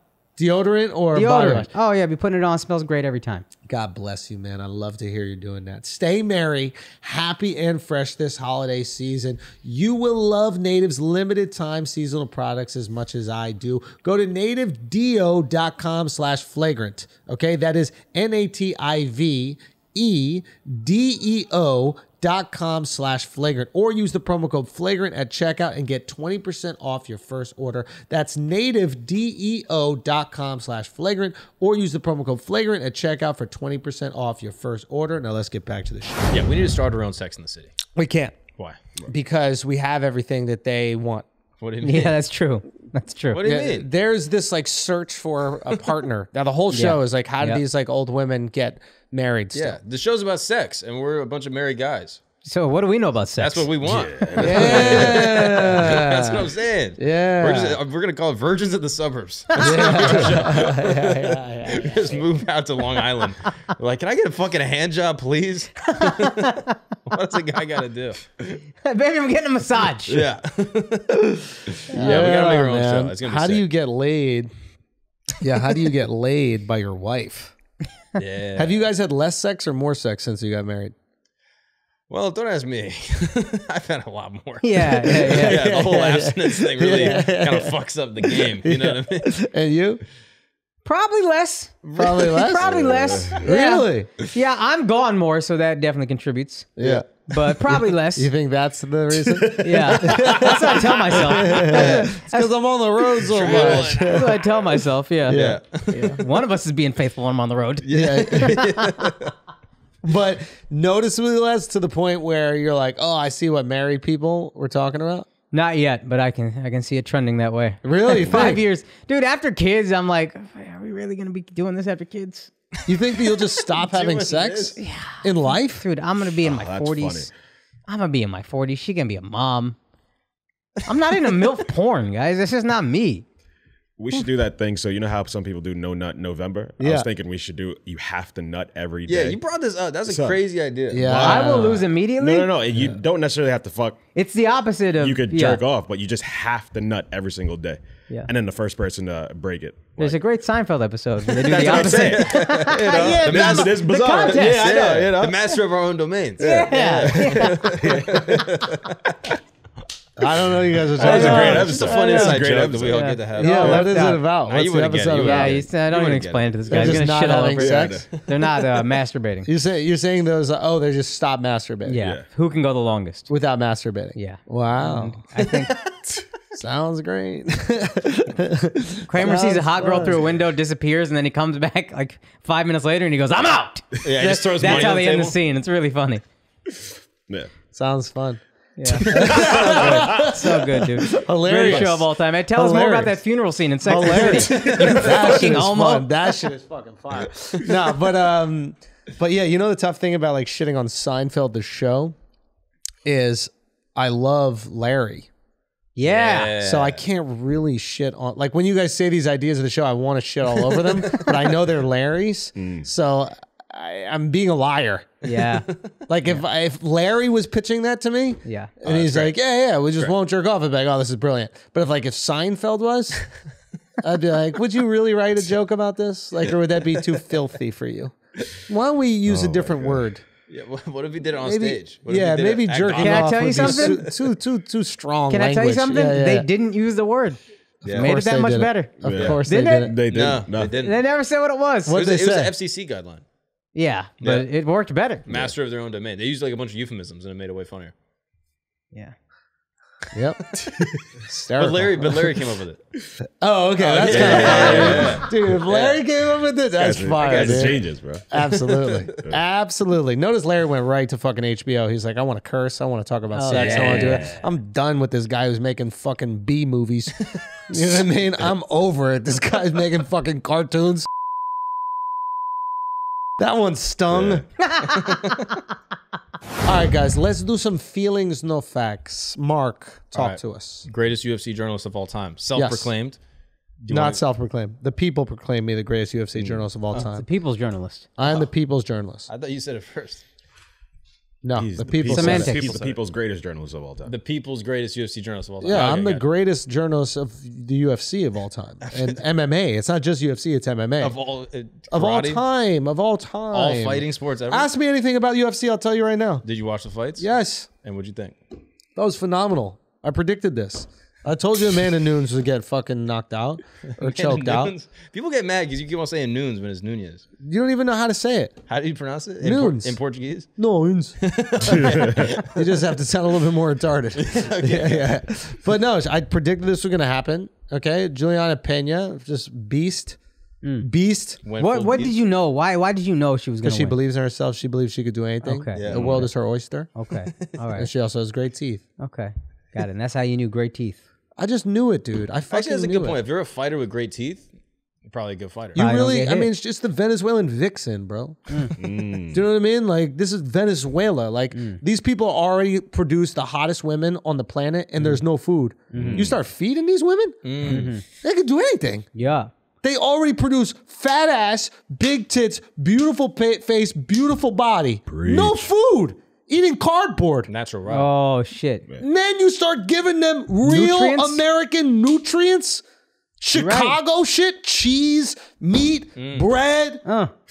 Deodorant or body wash? Deodorant. Oh yeah, be putting it on. Smells great every time. God bless you, man. I love to hear you doing that. Stay merry, happy, and fresh this holiday season. You will love Native's limited time seasonal products as much as I do. Go to nativedeo.com slash flagrant. Okay, that is N A T I V E D E O dot com slash flagrant or use the promo code flagrant at checkout and get 20% off your first order that's native D E O dot com slash flagrant or use the promo code flagrant at checkout for 20% off your first order now let's get back to the show Yeah, we need to start our own Sex in the City. we can't Why? because we have everything that they want What do you mean? Yeah, that's true. That's true. What do you Yeah, mean? there's this like search for a partner now the whole show Yeah. is like how do Yeah. these like old women get married still? Yeah, the show's about sex, and we're a bunch of married guys. So what do we know about sex? That's what we want. yeah. That's what I'm saying. Yeah. We're, just, uh, we're gonna call it Virgins of the Suburbs. yeah, just move out to Long Island. We're like, can I get a fucking hand job, please? What's a guy gotta do? Baby, I'm getting a massage. Yeah. yeah, we gotta make our own show. It's gonna be how do you get laid? Yeah, how do you get laid by your wife? Yeah. Have you guys had less sex or more sex since you got married? Well, don't ask me. I've had a lot more. Yeah, yeah, yeah. yeah, the whole abstinence thing really kind of fucks up the game. You know what I mean? And you? Probably less. Probably less. Probably less. Really? Yeah, I'm gone more, so that definitely contributes. Yeah. But probably less. You think that's the reason? yeah, that's what I tell myself. Because I'm on the road so much. That's what I tell myself. Yeah. Yeah. Yeah. One of us is being faithful when I'm on the road. Yeah. but noticeably less to the point where you're like, oh, I see what married people were talking about. Not yet, but I can I can see it trending that way. Really? Five years, dude. After kids, I'm like, are we really gonna be doing this after kids? You think that you'll just stop having sex in life? Dude, I'm gonna be in my 40s. funny. I'm gonna be in my 40s. She gonna be a mom. I'm not into milf porn, guys. That's just not me. We should do that thing. So you know how some people do no nut November. I Yeah. was thinking we should do. You have to nut every day. Yeah, you brought this up. That's a So- crazy idea. Yeah. I will lose immediately. No, no, no. You don't necessarily have to fuck. It's the opposite of You could yeah. jerk off, but you just have to nut every single day. Yeah. And then the first person to break it. There's a great Seinfeld episode where they do That's the what I'm saying. opposite. You know, Yeah, the master, the- it's the bizarre. contest. Yeah, I know. You know. The master of our own domains. Yeah. I don't know. You guys are That was a talking great about. episode. Just a fun That was a inside great joke that we all get to have. Yeah, Oh, what is left it about? What's the wouldn't get it. episode You Yeah, you said, I don't You even explain it. it to this They're guy. He's just gonna not shit all having over sex. They're not uh, masturbating. You say you're saying those? Oh, they just stop masturbating. Yeah. Yeah. Who can go the longest? without masturbating. Yeah. Wow. I think Sounds great. Kramer sees a hot girl fun. through a window, disappears, and then he comes back like five minutes later and he goes, I'm out. Yeah, he just throws That's money how on they the end the scene. It's really funny. Yeah. Sounds fun. Yeah. so good, dude. Hilarious. Greatest show of all time. Hey, tell us more about that funeral scene in Sex and the Hilarious. City. that shit fucking is homo. fun. That shit is fucking fire. no, but um, but yeah, you know the tough thing about like shitting on Seinfeld the show is I love Larry. Yeah. So I can't really shit on like when you guys say these ideas of the show, I want to shit all over them, but I know they're Larry's. So I, I'm being a liar. Yeah. Like if if Larry was pitching that to me, Yeah. and oh, he's like, yeah, yeah, we just won't jerk off. I'd be like, oh, this is brilliant. But if like if Seinfeld was, I'd be like, would you really write a joke about this? Like, or would that be too filthy for you? Why don't we use a oh, different word? Yeah, what, what if he did it on Maybe, stage? What yeah, he did maybe it at jerking Can I tell you something? Too, too, too, too strong. Can I tell you something? Yeah, yeah, They didn't use the word. Yeah. Made it that much didn't. better. Of Yeah. course Didn't they it? didn't. They did. No, no. they didn't. They never said what it was. It What'd was, they it was an FCC guideline. Yeah, but it worked better. Master of their own domain. They used like a bunch of euphemisms and it made it way funnier. Yeah. Yep. But Hysterical. Larry, but Larry came up with it. Oh, okay. That's yeah, kind of yeah, fire. Dude, if Larry came up with it, that's Guys, fire. guys, dude. changes, bro. Absolutely. Absolutely. Notice Larry went right to fucking HBO. He's like, I want to curse. I want to talk about Oh, sex. I want to do it. I'm done with this guy who's making fucking B movies. you know what I mean? I'm over it. This guy's making fucking cartoons. That one stung. All right, guys, let's do some feelings, no facts. Mark, talk All right. to us. Greatest UFC journalist of all time, self-proclaimed. Do you Not want- self proclaimed. The people proclaim me the greatest UFC hmm. journalist of all oh, The time. The people's journalist. I am the oh. people's journalist. I thought you said it first. No, He's the people. people's- said it. Semantics. He's the people's greatest journalist of all time. The people's greatest UFC journalist of all time. Yeah, Okay, I'm the got it. greatest journalist of the UFC of all time and MMA. It's not just UFC; it's MMA of all uh, Of all time. Of all time. all fighting sports ever. Ask me anything about UFC. I'll tell you right now. Did you watch the fights? Yes, And what'd you think? that was phenomenal. I predicted this. I told you Amanda Nunes would get fucking knocked out or choked out. People get mad because you keep on saying Noons when it's Nunez. You don't even know how to say it. How do you pronounce it? In, Por- Nunes. in Portuguese? Nunes. you just have to sound a little bit more retarded. yeah, yeah. But no, I predicted this was going to happen. Okay, Julianna Pena, just beast, hmm. beast. Went What full What beast? did you know? Why Why did you know she was going Because to she win? believes in herself. She believes she could do anything. Okay. Yeah. The world is her oyster. Okay. All right. And she also has great teeth. Okay. Got it. And that's how you knew great teeth. I just knew it, dude. I fucking Actually, that's a knew good it. point. If you're a fighter with great teeth, you're probably a good fighter. You I don't really, get I mean, it's just the Venezuelan vixen, bro. Mm. Do you know what I mean? Like, this is Venezuela. Like, Mm. these people already produce the hottest women on the planet, and there's no food. Mm-hmm. You start feeding these women, they can do anything. Yeah. They already produce fat ass, big tits, beautiful pa- face, beautiful body. No food, eating cardboard. Natural route. Oh shit. And then you start giving them real Nutrients? American nutrients. Chicago shit, cheese, meat, Mm. bread, Uh.